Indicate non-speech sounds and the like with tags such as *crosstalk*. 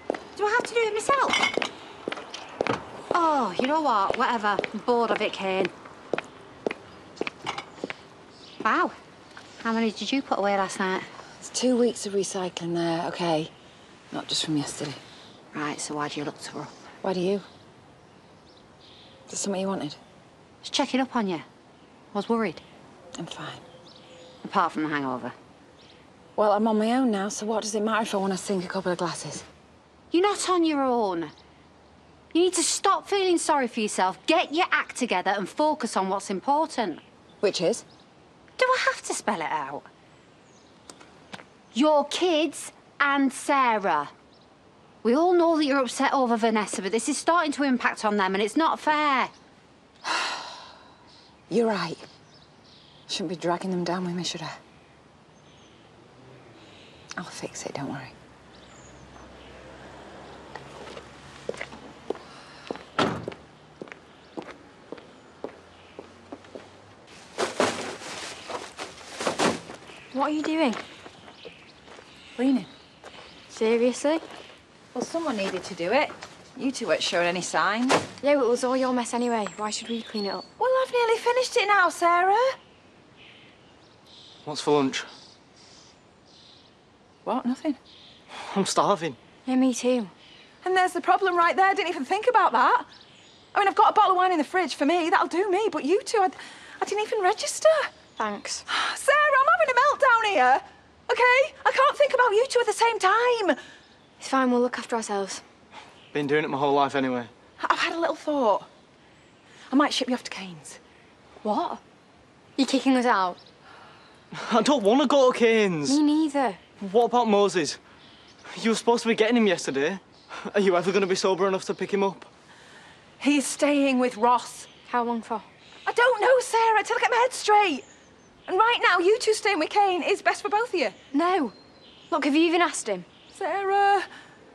Do I have to do it myself? Oh, you know what? Whatever. I'm bored of it, Cain. Wow. How many did you put away last night? It's two weeks of recycling there, okay. Not just from yesterday. Right, so why do you look to her up? Why do you? Is there something you wanted? Just checking up on you. I was worried, I'm fine. apart from the hangover. Well, I'm on my own now, so what does it matter if I want to sink a couple of glasses? You're not on your own. You need to stop feeling sorry for yourself, get your act together, and focus on what's important. Which is? Do I have to spell it out? Your kids and Sarah. We all know that you're upset over Vanessa, but this is starting to impact on them, and it's not fair. *sighs* You're right. Shouldn't be dragging them down with me, should I? I'll fix it, don't worry. What are you doing? Cleaning. Seriously? Well, someone needed to do it. You two weren't showing any signs. Yeah, but it was all your mess anyway. Why should we clean it up? Well, I've nearly finished it now, Sarah. What's for lunch? What? Nothing. I'm starving. Yeah, me too. And there's the problem right there. I Didn't even think about that. I mean, I've got a bottle of wine in the fridge for me. That'll do me. But you two, I, I didn't even register. Thanks. *sighs* Sarah, I'm having a meltdown here. Okay? I can't think about you two at the same time. It's fine, we'll look after ourselves. Been doing it my whole life anyway. I've had a little thought. I might ship you off to Cain's. What? You're kicking us out? I don't want to go to Cain's. Me neither. What about Moses? You were supposed to be getting him yesterday. Are you ever going to be sober enough to pick him up? He's staying with Ross. How long for? I don't know, Sarah, till I get my head straight. And right now, you two staying with Cain is best for both of you. No. Look, have you even asked him? Sarah,